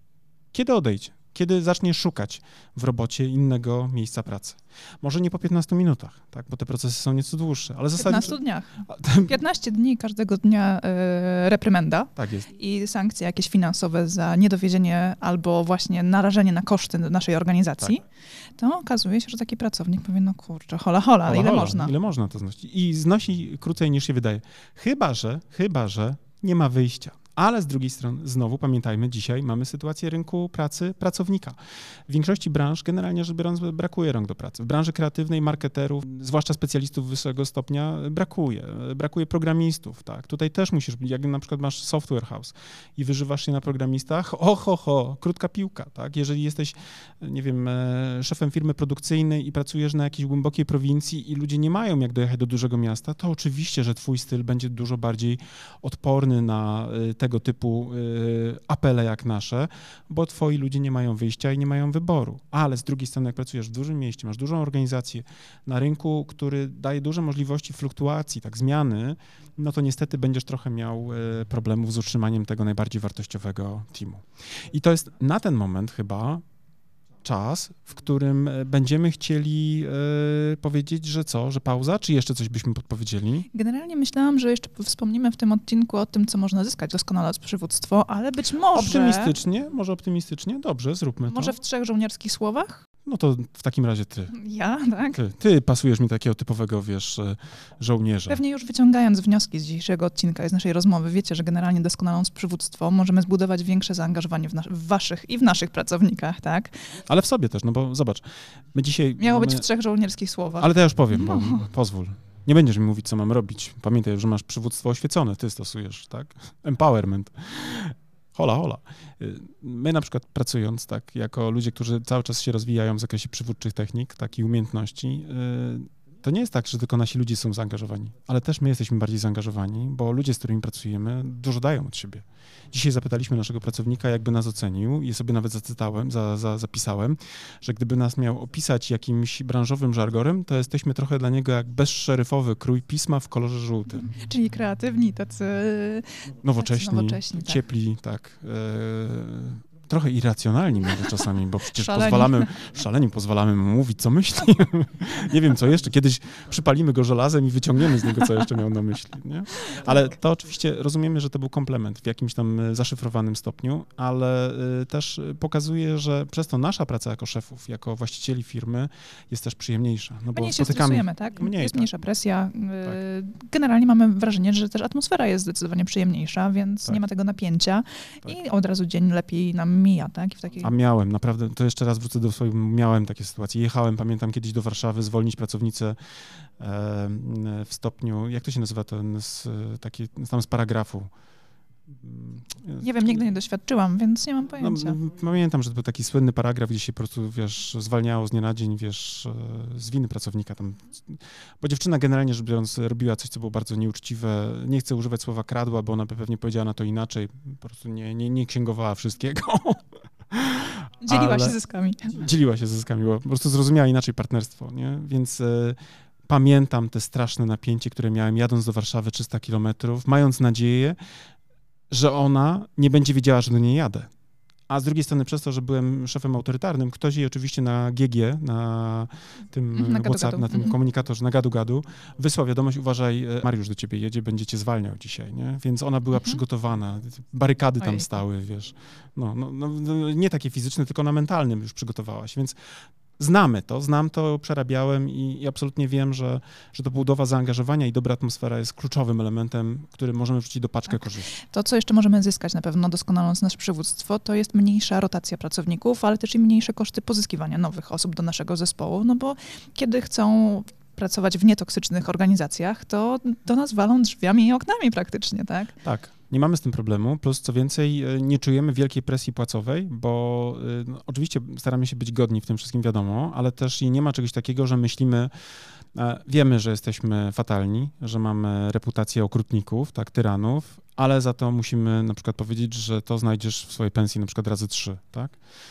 Kiedy odejdzie? Kiedy zacznie szukać w robocie innego miejsca pracy? Może nie po 15 minutach, tak? bo te procesy są nieco dłuższe, ale zasadniczo... 15 dniach. 15 dni każdego dnia y, reprymenda tak jest. i sankcje jakieś finansowe za niedowiezienie albo właśnie narażenie na koszty naszej organizacji, tak. to okazuje się, że taki pracownik powie, no kurczę, hola, hola, hola ile hola, można? Ile można to znosić? I znosi krócej niż się wydaje. Chyba, że, chyba, że nie ma wyjścia Ale z drugiej strony, znowu pamiętajmy, dzisiaj mamy sytuację rynku pracy pracownika. W większości branż, generalnie rzecz biorąc, brakuje rąk do pracy. W branży kreatywnej, marketerów, zwłaszcza specjalistów wysokiego stopnia, brakuje. Brakuje programistów, tak. Tutaj też musisz, jak na przykład masz software house i wyżywasz się na programistach, oho, ho, krótka piłka, tak. Jeżeli jesteś, nie wiem, e, szefem firmy produkcyjnej i pracujesz na jakiejś głębokiej prowincji i ludzie nie mają jak dojechać do dużego miasta, to oczywiście, że twój styl będzie dużo bardziej odporny na e, tego typu y, apele jak nasze, bo twoi ludzie nie mają wyjścia i nie mają wyboru. Ale z drugiej strony, jak pracujesz w dużym mieście, masz dużą organizację na rynku, który daje duże możliwości fluktuacji, tak, zmiany, no to niestety będziesz trochę miał y, problemów z utrzymaniem tego najbardziej wartościowego teamu. I to jest na ten moment chyba czas, w którym e, będziemy chcieli e, powiedzieć, że co, że pauza, czy jeszcze coś byśmy podpowiedzieli? Generalnie myślałam, że jeszcze wspomnimy w tym odcinku o tym, co można zyskać doskonale z przywództwo, ale być może... Optymistycznie, może optymistycznie, dobrze, zróbmy to. Może w trzech żołnierskich słowach? No to w takim razie ty. Ja, tak? Ty, ty pasujesz mi takiego typowego, wiesz, e, żołnierza. Pewnie już wyciągając wnioski z dzisiejszego odcinka i z naszej rozmowy, wiecie, że generalnie doskonaląc przywództwo możemy zbudować większe zaangażowanie w, w, waszych i w naszych pracownikach, tak? Ale w sobie też, no bo zobacz, my dzisiaj... Miało mamy... być w trzech żołnierskich słowach. Ale to ja już powiem, bo no. pozwól. Nie będziesz mi mówić, co mam robić. Pamiętaj, że masz przywództwo oświecone, ty stosujesz, tak? Empowerment. Hola, hola. Y, my na przykład pracując tak, jako ludzie, którzy cały czas się rozwijają w zakresie przywódczych technik, takich umiejętności, y, to nie jest tak, że tylko nasi ludzie są zaangażowani, ale też my jesteśmy bardziej zaangażowani, bo ludzie, z którymi pracujemy, dużo dają od siebie. Dzisiaj zapytaliśmy naszego pracownika, jakby nas ocenił i sobie nawet zacytałem, za, za, zapisałem, że gdyby nas miał opisać jakimś branżowym żargorem, to jesteśmy trochę dla niego jak bezszeryfowy krój pisma w kolorze żółtym. Czyli kreatywni, tacy nowocześni, tacy nowocześni tak. ciepli, tak. E, trochę irracjonalni może czasami, bo przecież szaleni. pozwalamy, szaleni pozwalamy mu mówić, co myśli. nie wiem, co jeszcze. Kiedyś przypalimy go żelazem i wyciągniemy z niego, co jeszcze miał na myśli. Nie? Ale to oczywiście rozumiemy, że to był komplement w jakimś tam e, zaszyfrowanym stopniu, ale e, też pokazuje, że przez to nasza praca jako szefów, jako właścicieli firmy jest też przyjemniejsza. No bo Mniej się spotykamy... tak? Mniej, jest tak. mniejsza presja. E, tak. Generalnie mamy wrażenie, że też atmosfera jest zdecydowanie przyjemniejsza, więc tak. nie ma tego napięcia tak. i od razu dzień lepiej nam mija, tak? W takiej... A miałem, naprawdę, to jeszcze raz wrócę do swojego, miałem takie sytuacje. Jechałem, pamiętam, kiedyś do Warszawy zwolnić pracownicę w stopniu, jak to się nazywa ten, z, taki, tam z paragrafu. Nie wiem, nigdy nie doświadczyłam, więc nie mam pojęcia. No, pamiętam, że to był taki słynny paragraf, gdzie się po prostu, wiesz, zwalniało z dnia na dzień, wiesz, e, z winy pracownika tam. Bo dziewczyna generalnie rzecz biorąc robiła coś, co było bardzo nieuczciwe. Nie chcę używać słowa kradła, bo ona by pewnie powiedziała na to inaczej. Po prostu nie, nie, nie księgowała wszystkiego. Dzieliła się zyskami. Dzieliła się zyskami, bo po prostu zrozumiała inaczej partnerstwo, nie? Więc e, pamiętam te straszne napięcie, które miałem jadąc do Warszawy 300 kilometrów, mając nadzieję, że ona nie będzie wiedziała, że do niej jadę. A z drugiej strony przez to, że byłem szefem autorytarnym, ktoś jej oczywiście na GG, na tym mhm, na WhatsApp, gadu, na tym mm komunikatorze, na gadu-gadu, wysłał wiadomość, uważaj, e, Mariusz do ciebie jedzie, będzie cię zwalniał dzisiaj, nie? Więc ona była mhm. przygotowana, barykady tam Ojej. stały, wiesz. No, no, no, no, nie takie fizyczne, tylko na mentalnym już przygotowałaś, więc znamy to, znam to, przerabiałem i, i, absolutnie wiem, że, że to budowa zaangażowania i dobra atmosfera jest kluczowym elementem, który możemy wrzucić do paczkę tak. korzyści. To, co jeszcze możemy zyskać na pewno doskonaląc nasze przywództwo, to jest mniejsza rotacja pracowników, ale też i mniejsze koszty pozyskiwania nowych osób do naszego zespołu, no bo kiedy chcą pracować w nietoksycznych organizacjach, to do nas walą drzwiami i oknami praktycznie, tak? Tak. Nie mamy z tym problemu, plus co więcej, e, nie czujemy wielkiej presji płacowej, bo e, no, oczywiście staramy się być godni w tym wszystkim, wiadomo, ale też nie ma czegoś takiego, że myślimy, e, wiemy, że jesteśmy fatalni, że mamy reputację okrutników, tak, tyranów, ale za to musimy na przykład powiedzieć, że to znajdziesz w swojej pensji na przykład razy trzy, tak?